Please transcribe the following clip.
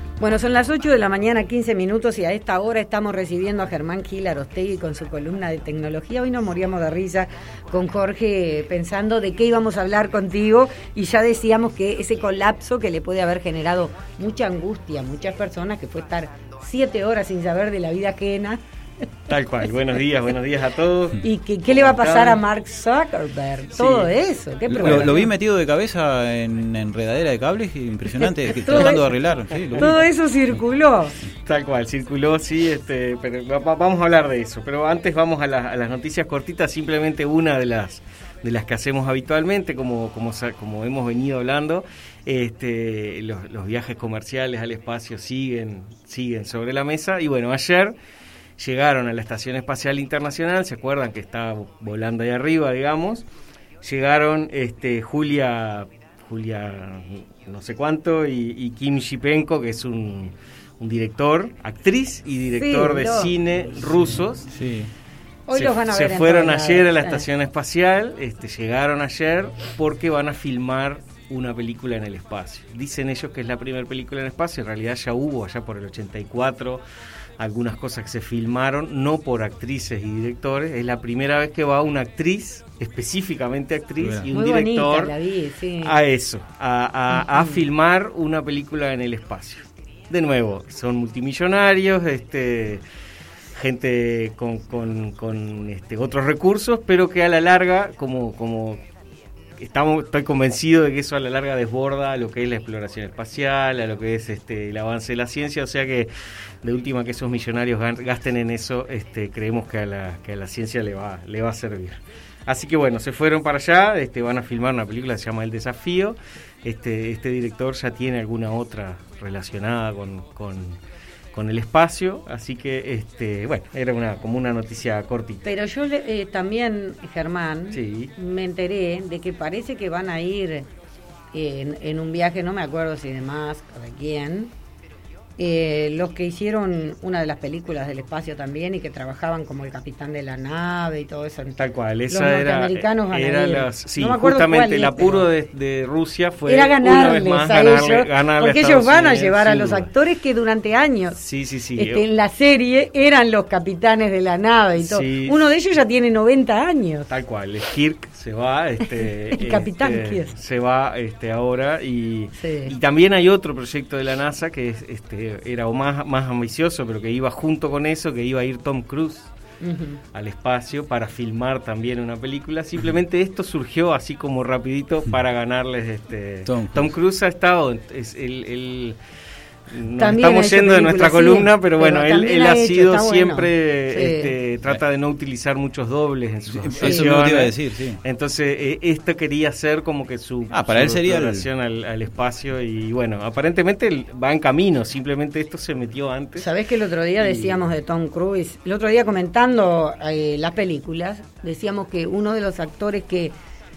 Bueno, son las 8 de la mañana, 15 minutos, y a esta hora estamos recibiendo a Germán Gil Arostegui con su columna de tecnología. Hoy nos moríamos de risa con Jorge pensando de qué íbamos a hablar contigo, y ya decíamos que ese colapso que le puede haber generado mucha angustia a muchas personas, que fue estar siete horas sin saber de la vida ajena, Tal cual. Buenos días, buenos días a todos. ¿Y qué, qué le va a pasar a Mark Zuckerberg? Todo eso. ¿Qué lo, lo, vi metido de cabeza en enredadera de cables, impresionante, tratando de arreglar. Sí, todo eso circuló. Tal cual, circuló, sí, este, pero vamos a hablar de eso. Pero antes vamos a, a, las noticias cortitas, simplemente una de las de las que hacemos habitualmente, como, como, como hemos venido hablando. Este, los, los viajes comerciales al espacio siguen, siguen sobre la mesa. Y bueno, ayer llegaron a la Estación Espacial Internacional, ¿se acuerdan que estaba volando ahí arriba, digamos? Llegaron este, Julia, Julia no sé cuánto, y, Kim Shipenko, que es un, director, actriz y director de cine rusos. Sí. Hoy se, los van a ver se fueron ayer a la estación espacial, este, llegaron ayer porque van a filmar una película en el espacio. Dicen ellos que es la primera película en el espacio, en realidad ya hubo allá por el 84 algunas cosas que se filmaron, no por actrices y directores. Es la primera vez que va una actriz, específicamente actriz, y un director a eso, a, filmar una película en el espacio. De nuevo, son multimillonarios, este gente con, con, con este, otros recursos, pero que a la larga, como, como estamos, estoy convencido de que eso a la larga desborda lo que es la exploración espacial, a lo que es este, el avance de la ciencia, o sea que de última que esos millonarios gasten en eso, este, creemos que a la, que a la ciencia le va, le va a servir. Así que bueno, se fueron para allá, este, van a filmar una película que se llama El Desafío. Este, este director ya tiene alguna otra relacionada con con el espacio, así que este, bueno, era una como una noticia cortita. Pero yo eh, también, Germán, me enteré de que parece que van a ir en, en, un viaje, no me acuerdo si de más o de quién, eh, los que hicieron una de las películas del espacio también y que trabajaban como el capitán de la nave y todo eso. Tal cual, esa era, era sí, justamente el apuro de, Rusia fue era ganarles una vez más a ellos, porque ellos van a llevar a los actores que durante años sí, sí, sí, este, en la serie eran los capitanes de la nave y todo. Uno de ellos ya tiene 90 años. Tal cual, Kirk se va, este, el capitán este, Kirk. se va este ahora y, y también hay otro proyecto de la NASA que es este era o más, más ambicioso, pero que iba junto con eso, que iba a ir Tom Cruise. al espacio para filmar también una película. Simplemente esto surgió así como rapidito para ganarles este Tom Cruise, ha estado es el estamos yendo de nuestra columna, pero bueno, él, ha, sido siempre, este, trata de no utilizar muchos dobles en sus Eso iba a decir, sí. Entonces, eh, esto quería ser como que su, ah, para él sería relación al, espacio y bueno, aparentemente va en camino, simplemente esto se metió antes. Sabés que el otro día decíamos de Tom Cruise, el otro día comentando eh, las películas, decíamos que uno de los actores que